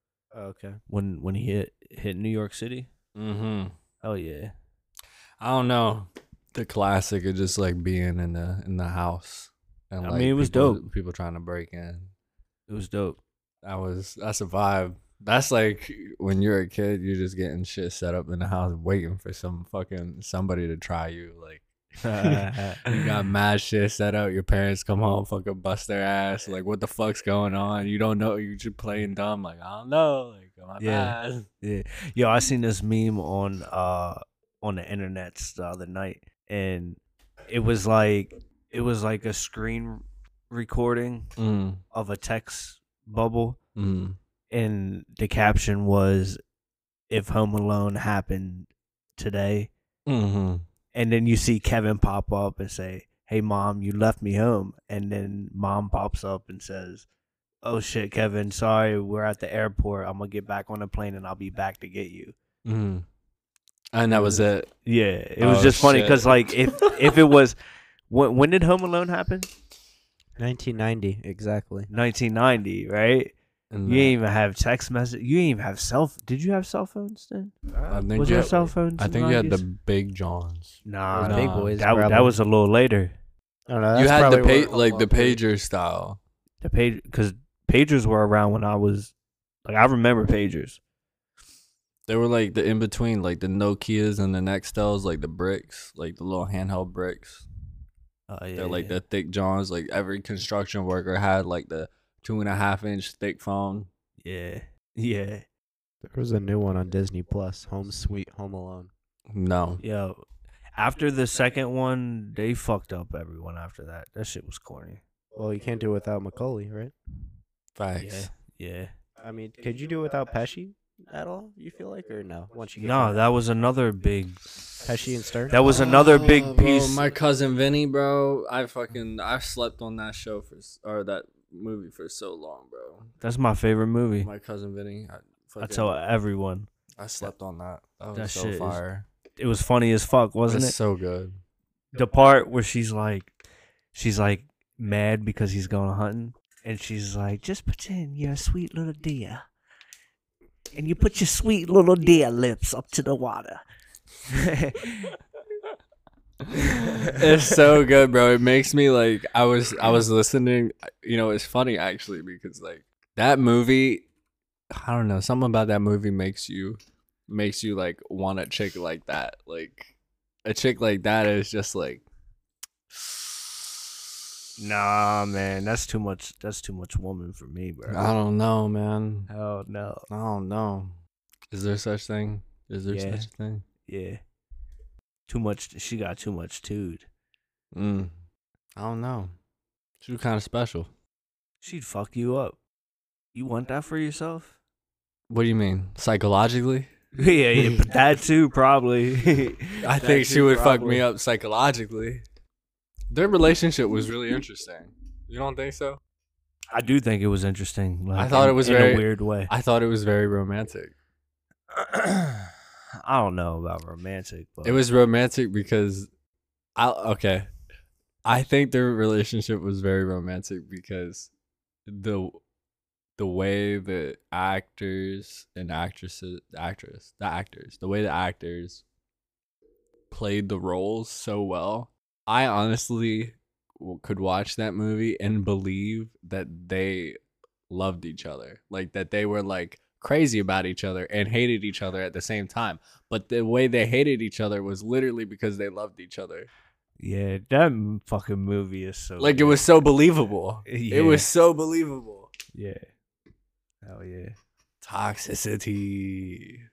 Oh, okay. When when he hit hit New York City, Mm-hmm. oh yeah, I don't know. The classic of just like being in the in the house. And I like mean, it was people, dope. People trying to break in. it was dope. That was that's a vibe. That's like when you're a kid, you're just getting shit set up in the house, waiting for some fucking somebody to try you. Like you got mad shit set up. Your parents come home, fucking bust their ass. Like what the fuck's going on? You don't know. You just playing dumb. Like I don't know. Like my Yeah. bad. Yeah. Yo, I seen this meme on uh on the internet the other night and it was like it was like a screen recording Mm, of a text bubble mm. and the caption was if Home Alone happened today Mm-hmm. And then you see Kevin pop up and say, "Hey mom, you left me home." And then mom pops up and says, "Oh shit, Kevin, sorry, we're at the airport. I'm going to get back on the plane and I'll be back to get you." Mm. And that was it. Yeah, it was Oh, just funny because like if if it was when when did Home Alone happen? 1990, exactly. 1990, right? And You that- ain't even have text message. You ain't even have cell. Did you have cell phones then? I think Was you your had- cell phones? I think you had the big Johns. nah, Those big boys, That w- that was a little later. I don't know. you had the probably pa- like the pager style. The page because pagers were around when I was like I remember pagers. They were like the in between, like the Nokia's and the Nextels, like the bricks, like the little handheld bricks. Uh, yeah, They're like yeah. the thick Johns. Like every construction worker had like the two and a half inch thick phone. yeah, yeah, There was a new one on Disney Plus, Home Sweet Home Alone. No, yeah. After the second one, they fucked up everyone. After that, that shit was corny. Well, you can't do it without Macaulay, right? facts. Yeah, yeah. I mean, could you do it without Pesci at all? You feel like, or no? Once you get No, that was another big. Pesci and Stern. That was another Oh, big bro, piece. my cousin Vinny, bro. I fucking I slept on that show for s- or that movie for so long, bro. That's my favorite movie. My cousin Vinny. I, I tell everyone. I slept on that. That was That so shit is- fire. It was funny as fuck, wasn't it? so good. The part where she's like, she's like mad because he's going hunting, and she's like, just pretend you're a sweet little deer, and you put your sweet little deer lips up to the water. it's so good, bro. It makes me like I was I was listening. You know, it's funny actually because like that movie. I don't know. Something about that movie makes you makes you like want a chick like that. Like a chick like that is just like Nah, man, that's too much. That's too much woman for me, bro. I don't know, man. Hell no. I don't know. Is there such thing? Is there Yeah. such a thing? Yeah. Too much. She got too much dude. Mm. I don't know. She was kind of special. She'd fuck you up. You want that for yourself? What do you mean? Psychologically? yeah, yeah, but that too probably. I think she too, would fuck me up psychologically. Their relationship was really interesting. You don't think so? I do think it was interesting. Like, thought in- it was in very- a weird way. I thought it was very romantic. I don't know about romantic, but It was romantic because I okay. I think their relationship was very romantic because the the way the actors and actresses actress the actors the way the actors played the roles so well i honestly w- could watch that movie and believe that they loved each other like that they were like crazy about each other and hated each other at the same time but the way they hated each other was literally because they loved each other yeah, that fucking movie is so like it was so believable Yeah. it was so believable yeah, hell yeah. toxicity